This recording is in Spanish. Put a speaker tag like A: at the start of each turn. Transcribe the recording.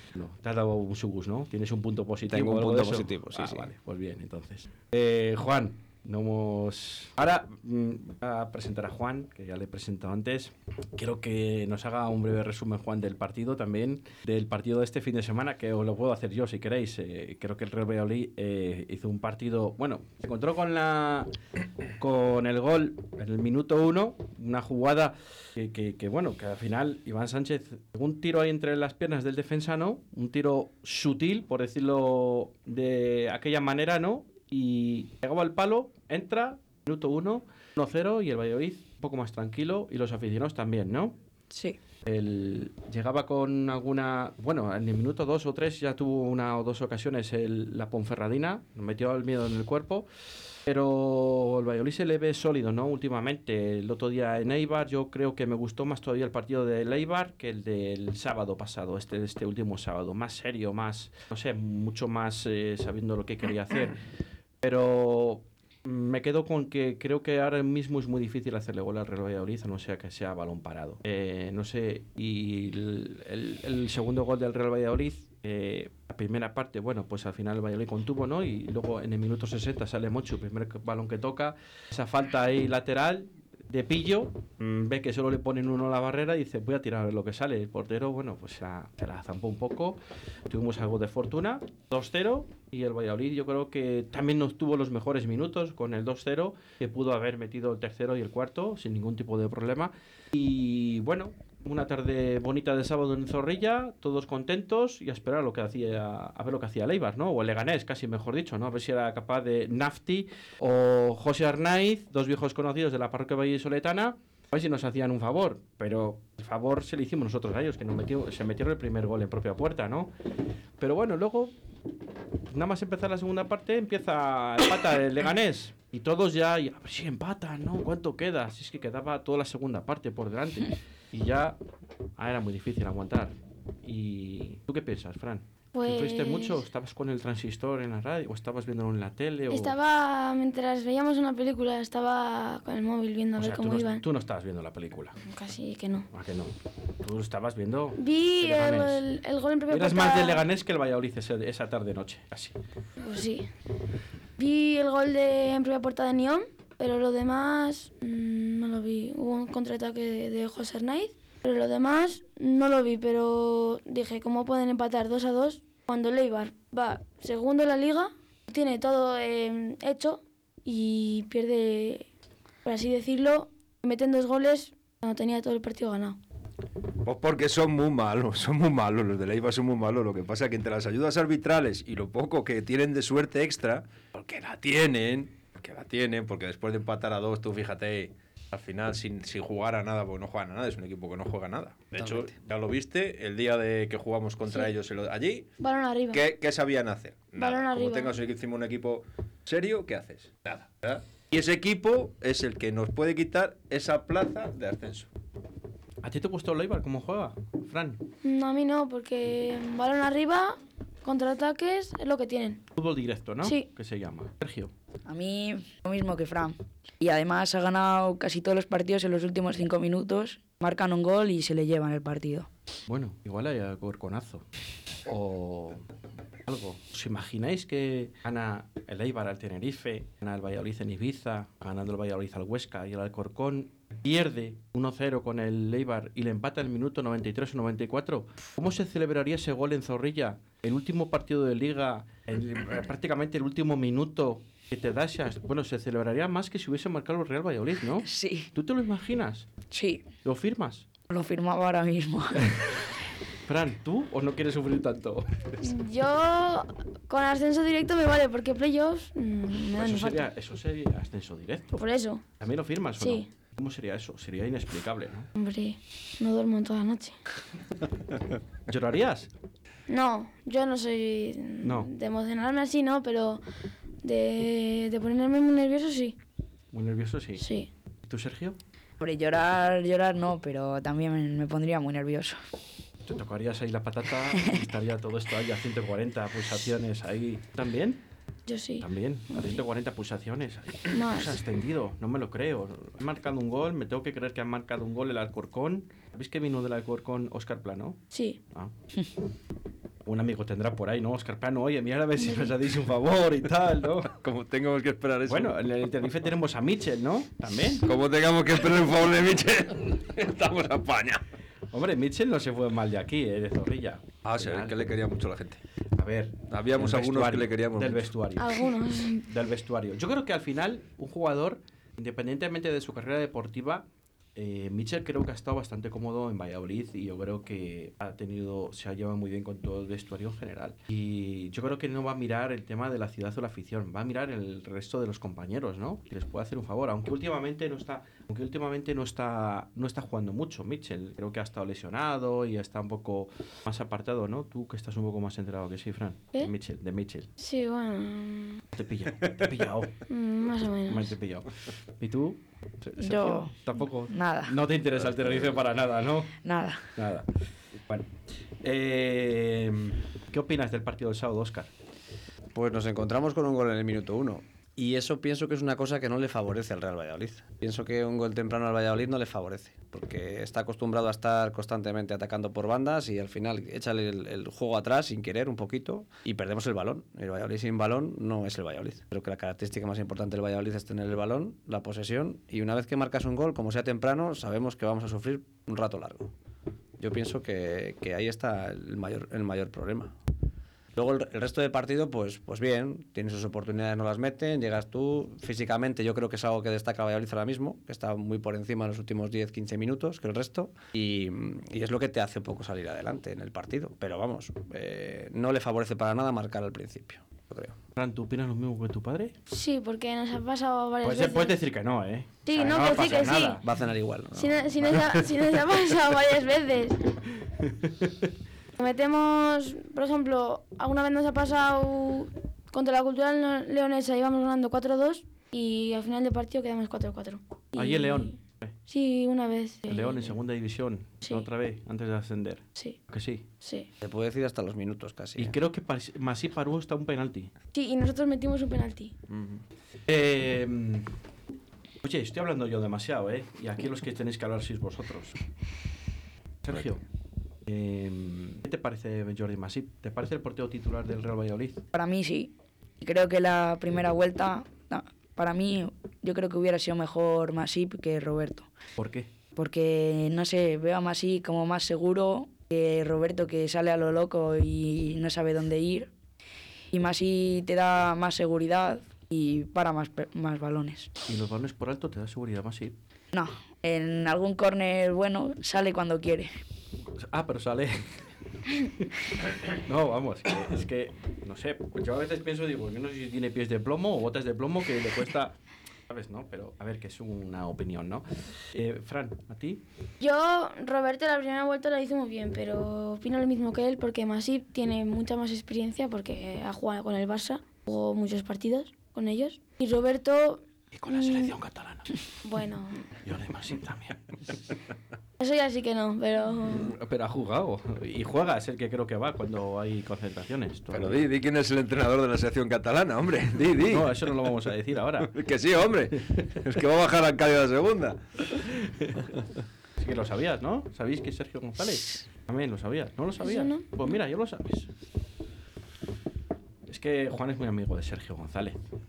A: No, te has dado un sugus, ¿no? Tienes un punto positivo.
B: Tengo
A: o
B: un
A: algo
B: punto
A: de eso?
B: positivo, sí,
A: Ah,
B: sí.
A: Vale, pues bien, entonces. Eh, Juan, no hemos. Ahora mm, voy a presentar a Juan, que ya le he presentado antes. Quiero que nos haga un breve resumen, Juan, del partido también, del partido de este fin de semana, que os lo puedo hacer yo si queréis. Eh, creo que el Real Valladolid eh, hizo un partido. Bueno, se encontró con la con el gol en el minuto uno, una jugada que, que- que, bueno, que al final Iván Sánchez, un tiro ahí entre las piernas del defensa, ¿no? Un tiro sutil, por decirlo de aquella manera, ¿no? Y llegaba al palo, entra, minuto uno, 1-0 y el Valladolid un poco más tranquilo y los aficionados también, ¿no?
C: Sí.
A: El, llegaba con alguna. Bueno, en el minuto dos o tres ya tuvo una o dos ocasiones el- la Ponferradina, nos metió el miedo en el cuerpo. Pero el Valladolid se le ve sólido, ¿no? Últimamente, el otro día en Eibar, yo creo que me gustó más todavía el partido del Eibar que el del sábado pasado, este, este último sábado. Más serio, más, no sé, mucho más eh, sabiendo lo que quería hacer. Pero me quedo con que creo que ahora mismo es muy difícil hacerle gol al Real Valladolid, a no sea que sea balón parado. Eh, no sé, y el, el- el segundo gol del Real Valladolid, eh, la primera parte, bueno, pues al final el Valladolid contuvo, ¿no? Y luego en el minuto 60 sale Mochu, primer c- balón que toca, esa falta ahí lateral de pillo, mm, ve que solo le ponen uno a la barrera y dice, voy a tirar a ver lo que sale. El portero, bueno, pues se la, se la zampó un poco. Tuvimos algo de fortuna, 2-0, y el Valladolid yo creo que también nos tuvo los mejores minutos con el 2-0, que pudo haber metido el tercero y el cuarto sin ningún tipo de problema. Y bueno, Una tarde bonita de sábado en Zorrilla, todos contentos y a esperar lo que hacía, a ver lo que hacía el Eibar, ¿no? O el Leganés, casi mejor dicho, ¿no? A ver si era capaz de Nafti o José Arnaiz, dos viejos conocidos de la parroquia vallisoletana, a ver si nos hacían un favor, pero el favor se le hicimos nosotros a ellos, que nos metió- se metieron el primer gol en propia puerta, ¿no? Pero bueno, luego Nada más empezar la segunda parte, empieza empata el Leganés. Y todos ya, y, "Ah, a ver si empatan, ¿no? ¿Cuánto queda? Si es que quedaba toda la segunda parte por delante. Y ya ah, era muy difícil aguantar. ¿Y tú qué piensas, Fran? ¿Sufriste
D: Pues-
A: mucho? ¿Estabas con el transistor en la radio? ¿O estabas viéndolo en la tele? O...
D: Estaba, mientras veíamos una película, estaba con el móvil viendo a
A: o
D: ver
A: sea, tú
D: cómo
A: no,
D: iban.
A: tú no estabas viendo la película.
D: Casi que no.
A: ¿A que no? Tú estabas viendo...
D: Vi el,
A: el Leganés.
D: el- el gol en propia
A: Eras
D: puerta.
A: más del Leganés que el Valladolid ese- esa tarde-noche, casi.
D: Pues sí. Vi el gol de, en propia puerta de Neón, pero lo demás mm, no lo vi. Hubo un contraataque de, de José Arnaiz, pero lo demás no lo vi. Pero dije, ¿cómo pueden empatar 2 a 2 cuando Leibar va segundo en la liga, tiene todo eh, hecho y pierde, por así decirlo, meten dos goles cuando tenía todo el partido ganado?
E: Pues porque son muy malos, son muy malos, los de Leiva son muy malos. Lo que pasa es que entre las ayudas arbitrales y lo poco que tienen de suerte extra, porque la tienen, porque la tienen, porque después de empatar a dos, tú fíjate, al final sin, sin jugar a nada, porque no juegan a nada, es un equipo que no juega a nada. De hecho, ya lo viste el día de que jugamos contra
D: Sí.
E: ellos el- allí,
D: Balón arriba.
E: ¿Qué, qué sabían hacer? Nada.
D: Balón
E: Como
D: arriba.
E: tengas encima un equipo serio, ¿qué haces? Nada. ¿verdad? Y ese equipo es el que nos puede quitar esa plaza de ascenso.
A: ¿A ti te gustó el Leibar cómo juega, Fran?
D: No, a mí no, porque balón arriba, contraataques, es lo que tienen.
A: Fútbol directo, ¿no?
D: Sí.
A: Que se llama. Sergio.
C: A mí lo mismo que Fran. Y además ha ganado casi todos los partidos en los últimos cinco minutos. Marcan un gol y se le llevan el partido.
A: Bueno, igual hay corconazo. O algo. ¿Os imagináis que gana el Eibar al Tenerife, gana el Valladolid en Ibiza, ganando el Valladolid al Huesca y el Alcorcón? Pierde 1-0 con el Eibar y le empata en el minuto 93 o 94. ¿Cómo se celebraría ese gol en Zorrilla? El último partido de Liga, el- eh, prácticamente el último minuto que te das. ya- Bueno, se celebraría más que si hubiese marcado el Real Valladolid, ¿no?
C: Sí.
A: ¿Tú te lo imaginas?
C: Sí.
A: ¿Lo firmas?
C: Lo firmaba ahora mismo.
A: Fran, ¿tú o no quieres sufrir tanto?
D: Yo con ascenso directo me vale, porque playoffs mm, me dan
A: Eso
D: infarto.
A: sería, eso sería ascenso directo.
D: Por eso,
A: ¿También lo firmas o
D: Sí.
A: no? ¿Cómo sería eso? Sería inexplicable, ¿no?
D: hombre, no duermo en toda la noche.
A: ¿Llorarías?
D: No, yo no soy
A: No.
D: de emocionarme así, no, pero de, de ponerme muy nervioso sí.
A: Muy nervioso, sí.
D: Sí.
A: ¿Y tú, Sergio?
C: Hombre, llorar, llorar no, pero también me pondría muy nervioso.
A: Te tocarías ahí la patata y estaría todo esto ahí a 140 pulsaciones ahí. ¿También?
D: Yo sí.
A: También, a 140 pulsaciones.
D: Más.
A: Se ha extendido, no me lo creo. Han marcado un gol, me tengo que creer que han marcado un gol el Alcorcón. ¿Veis que vino del Alcorcón Oscar Plano?
D: Sí.
A: Ah. Un amigo tendrá por ahí, ¿no? Oscar Plano, oye, mira a ver si nos hacéis un favor y tal, ¿no? Como tengamos que esperar eso. Bueno, en el Tenerife tenemos a Mitchell, ¿no? También.
E: Como tengamos que esperar un favor de Mitchell, estamos a paña.
A: Hombre, Mitchell no se fue mal de aquí, eh, de Zorrilla.
E: Ah, sí, que le quería mucho la gente.
A: A ver.
E: Habíamos
A: del
E: algunos que
A: vestuario,
E: le queríamos
A: Del
E: mucho.
A: vestuario.
D: Algunos.
A: Del vestuario. Yo creo que al final, un jugador, independientemente de su carrera deportiva, eh, Mitchell creo que ha estado bastante cómodo en Valladolid y yo creo que ha tenido, se ha llevado muy bien con todo el vestuario en general. Y yo creo que no va a mirar el tema de la ciudad o la afición, va a mirar el resto de los compañeros, ¿no? Que les puede hacer un favor, aunque últimamente no está, aunque últimamente no está, no está jugando mucho Mitchell. Creo que ha estado lesionado y está un poco más apartado, ¿no? Tú que estás un poco más enterado que sí, Fran.
D: ¿Eh?
A: De Mitchell, de Mitchell.
D: Sí, bueno,
A: Te he pillado, te he pillado.
D: mm, más o menos.
A: Me has pillado. ¿Y tú? Se- Sergio,
C: Yo,
A: Tampoco.
C: nada.
A: No te interesa el terrorismo para nada, ¿no?
C: Nada.
A: Nada. Bueno. Eh, ¿Qué opinas del partido del sábado, Oscar?
B: Pues nos encontramos con un gol en el minuto uno. Y eso pienso que es una cosa que no le favorece al Real Valladolid. Pienso que un gol temprano al Valladolid no le favorece, porque está acostumbrado a estar constantemente atacando por bandas y al final échale el, el juego atrás sin querer un poquito y perdemos el balón. El Valladolid sin balón no es el Valladolid. Creo que la característica más importante del Valladolid es tener el balón, la posesión y una vez que marcas un gol, como sea temprano, sabemos que vamos a sufrir un rato largo. Yo pienso que, que ahí está el mayor, el mayor problema. Luego el, el resto del partido, pues, pues bien, tiene sus oportunidades, no las meten, llegas tú. Físicamente yo creo que es algo que destaca Valladolid ahora mismo, que está muy por encima en los últimos 10-15 minutos que el resto. Y, y es lo que te hace un poco salir adelante en el partido. Pero vamos, eh, no le favorece para nada marcar al principio, yo creo.
A: Fran, ¿tú opinas lo mismo que tu padre?
D: Sí, porque nos ha pasado varias
A: Puedes,
D: veces.
A: puedes decir que no, ¿eh?
D: Sí,
A: O sea,
D: no,
A: va
D: que
A: a
D: sí,
A: pasar
D: que sí.
A: nada.
B: Va a cenar igual. ¿no?
D: Si, no- si nos ha, si nos ha pasado varias veces. Metemos, por ejemplo, alguna vez nos ha pasado contra la cultural no- leonesa, íbamos ganando 4-2 y al final del partido quedamos 4-4. Y-
A: Allí en León.
D: Sí, una vez.
A: En León, en segunda división.
D: Sí.
A: Otra vez, antes de ascender.
D: Sí.
A: Que sí.
D: Sí.
B: Te puedo decir hasta los minutos casi.
A: Y creo que Pas- Masí Parú está un penalti.
D: Sí, y nosotros metimos un penalti.
A: Eh, oye, estoy hablando yo demasiado, ¿eh? Y aquí los que tenéis que hablar sois vosotros. Sergio, eh, ¿qué te parece Jordi Masip? ¿Te parece el portero titular del Real Valladolid?
C: Para mí sí. Y Creo que la primera vuelta, na- para mí, yo creo que hubiera sido mejor Masip que Roberto.
A: ¿Por qué?
C: Porque, no sé, veo a Masip como más seguro que Roberto que sale a lo loco y no sabe dónde ir. Y Masip te da más seguridad y para más, pe- más balones.
A: ¿Y los balones por alto te da seguridad Masip?
C: No, en algún córner bueno sale cuando quiere.
A: Ah, pero sale. no, vamos, que- es que, no sé, pues yo a veces pienso, digo, yo no sé si tiene pies de plomo o botas de plomo que le cuesta, ¿sabes? No, pero a ver, que es una opinión, ¿no? Eh, Fran, ¿a ti?
D: Yo, Roberto, la primera vuelta la hizo muy bien, pero opino lo mismo que él porque Masip tiene mucha más experiencia porque ha jugado con el Barça, jugó muchos partidos con ellos. Y Roberto... Y con la selección
A: catalana.
D: Bueno,
A: Jordi Masip también.
D: eso ya sí que no, pero...
A: pero ha jugado y juega, es el que creo que va cuando hay concentraciones.
E: Pero di, di quién es el entrenador de la selección catalana, hombre. Di, di.
B: eh.
A: No, eso no lo vamos a decir ahora.
E: que sí, hombre. Es que va a bajar al Cádiz a la segunda.
A: Así que lo sabías, ¿no? ¿Sabéis que es Sergio González? También lo sabías. ¿No lo sabías?
D: no.
A: Pues mira, ya lo sabes. Es que Juan es muy amigo de Sergio González.